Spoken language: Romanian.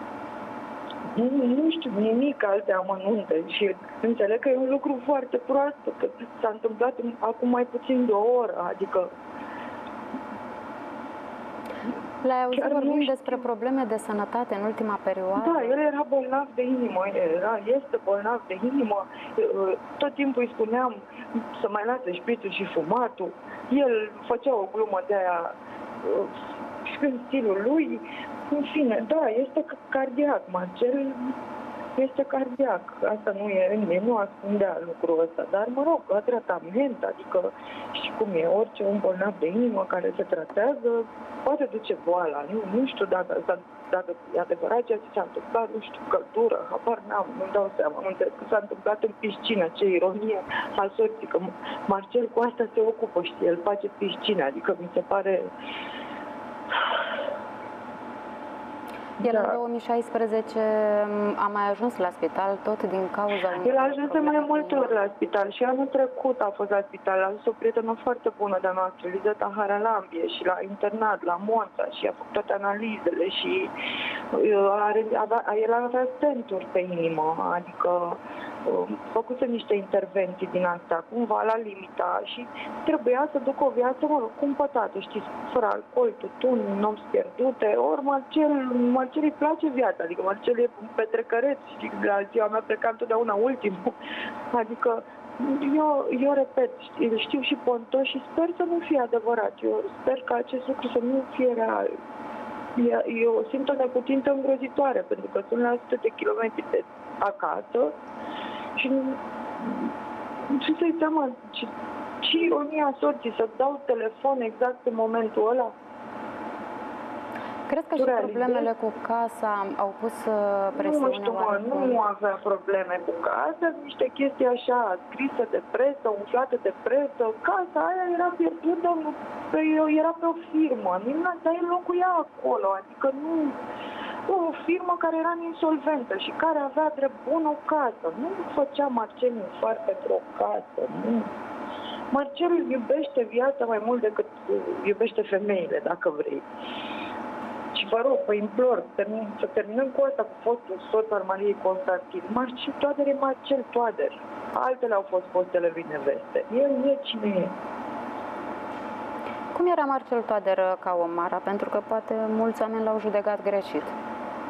nu, nu știu nimic alte amănunte și înțeleg că e un lucru foarte prost, că s-a întâmplat acum mai puțin de o oră, adică le-ai auzit Chiar vorbind despre probleme de sănătate în ultima perioadă? Da, el era bolnav de inimă, era, este bolnav de inimă. Tot timpul îi spuneam să mai lase șpițul și fumatul. El făcea o glumă de aia și în stilul lui. În fine, da, este cardiac. Marcel este cardiac. Asta nu e, nu ascundea lucrul ăsta. Dar, mă rog, la tratament, adică și cum e orice un bolnav de inimă care se tratează, poate duce boala. Nu, nu știu dacă, dacă e adevărat ceea ce s-a întâmplat, nu știu, căldură, habar n-am, nu-mi dau seama. Nu înțeleg că s-a întâmplat în piscină, ce ironie a sorții, că Marcel cu asta se ocupă, știi, el face piscină, adică mi se pare El da. în 2016 a mai ajuns la spital tot din cauza unui El a ajuns mai multe ori la spital și anul trecut a fost la spital. A fost o prietenă foarte bună de-a noastră, Lizeta Haralambie, și la internat, la Monța și a făcut toate analizele și uh, are, avea, el avea stenturi pe inimă, adică făcuse niște intervenții din astea, cumva la limita și trebuia să ducă o viață, mă rog, cumpătată, știți, fără alcool, tutun, nopți pierdute, ori Marcel, Marcel îi place viața, adică Marcel e petrecăreț, și la ziua mea pleca întotdeauna ultimul, adică eu, eu repet, știu și ponto și sper să nu fie adevărat. Eu sper că acest lucru să nu fie real. Eu simt o neputință îngrozitoare, pentru că sunt la 100 de kilometri de acasă și ce să-i seama, ce, ce ironia sorții, să dau telefon exact în momentul ăla. Cred că și problemele cu casa au pus uh, presiune? Nu știu, mă, nu avea probleme cu casa, niște chestii așa, scrise de presă, umflate de presă. Casa aia era pierdută, pe, era pe o firmă, dar el locuia acolo, adică nu o firmă care era insolventă și care avea drept bun o casă. Nu făcea Marcel infar pentru o casă, nu. Marcel iubește viața mai mult decât iubește femeile, dacă vrei. Și vă rog, vă implor, termin, să terminăm cu asta, cu fostul soț al Mariei Constantin. Marcel Toader e Marcel Toader. Altele au fost fostele lui neveste. El e cine e. Cum era Marcel Toader ca om, Mara? Pentru că poate mulți oameni l-au judecat greșit